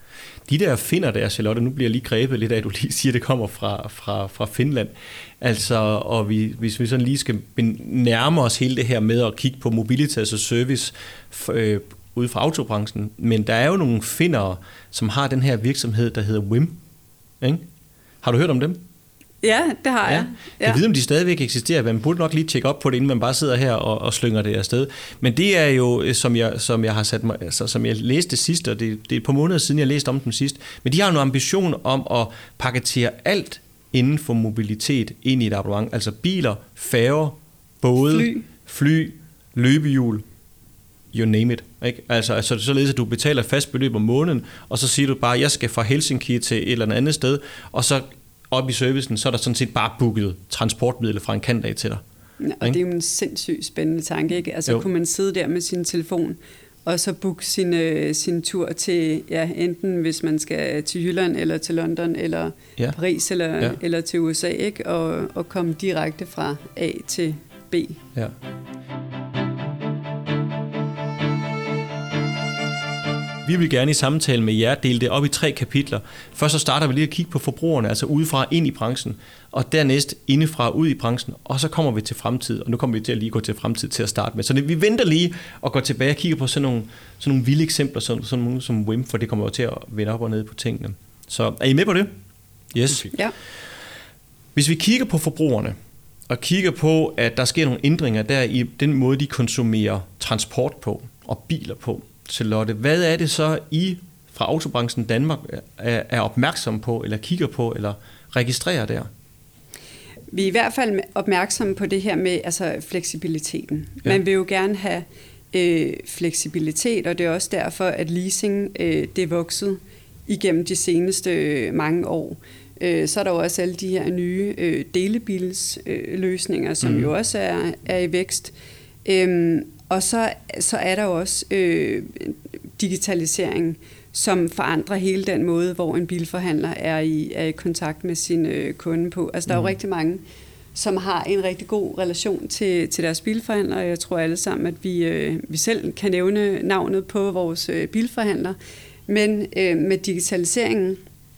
De der finder der, Charlotte, nu bliver jeg lige grebet lidt af, at du lige siger, at det kommer fra, fra, fra Finland. Altså, og vi, hvis vi sådan lige skal nærme os hele det her med at kigge på mobilitas og service øh, ude fra autobranchen, men der er jo nogle finder, som har den her virksomhed, der hedder WIM. Ikke? Har du hørt om dem? Ja, det har jeg. Ja. Jeg ved, om de stadigvæk eksisterer. Man burde nok lige tjekke op på det, inden man bare sidder her og, og slynger det afsted. Men det er jo, øh, som jeg, som jeg har sat mig, altså, som jeg læste sidst, og det, det er et par måneder siden, jeg læste om dem sidst. Men de har jo en ambition om at paketere alt inden for mobilitet ind i et abonnement. Altså biler, færger, både, fly, fly løbehjul, you name it. Ikke? Altså, altså således, at du betaler fast beløb om måneden, og så siger du bare, at jeg skal fra Helsinki til et eller andet sted, og så op i servicen, så er der sådan set bare booket transportmidler fra en kant af til dig. Ja, og det er jo en sindssygt spændende tanke, ikke? Altså jo. kunne man sidde der med sin telefon, og så booke sin, øh, sin tur til, ja, enten hvis man skal til Jylland, eller til London, eller ja. Paris, eller, ja. eller til USA, ikke? Og, og komme direkte fra A til B. Ja. Vi vil gerne i samtale med jer dele det op i tre kapitler. Først så starter vi lige at kigge på forbrugerne, altså udefra ind i branchen, og dernæst indefra ud i branchen, og så kommer vi til fremtid, og nu kommer vi til at lige gå til fremtid til at starte med. Så det, vi venter lige og går tilbage og kigger på sådan nogle, sådan nogle vilde eksempler, sådan, sådan nogle som WIM, for det kommer jo til at vende op og ned på tingene. Så er I med på det? Yes. Ja. Hvis vi kigger på forbrugerne, og kigger på, at der sker nogle ændringer der i den måde, de konsumerer transport på og biler på, Charlotte, hvad er det så, I fra autobranchen Danmark er, er opmærksom på, eller kigger på, eller registrerer der? Vi er i hvert fald opmærksomme på det her med altså fleksibiliteten. Ja. Man vil jo gerne have øh, fleksibilitet, og det er også derfor, at leasing øh, det er vokset igennem de seneste øh, mange år. Øh, så er der jo også alle de her nye øh, delebilsløsninger, øh, som mm. jo også er, er i vækst. Øhm, og så, så er der også øh, digitalisering, som forandrer hele den måde, hvor en bilforhandler er i, er i kontakt med sin øh, kunde på. Altså, der er jo mm. rigtig mange, som har en rigtig god relation til, til deres bilforhandler, og jeg tror alle sammen, at vi, øh, vi selv kan nævne navnet på vores øh, bilforhandler. Men øh, med digitaliseringen,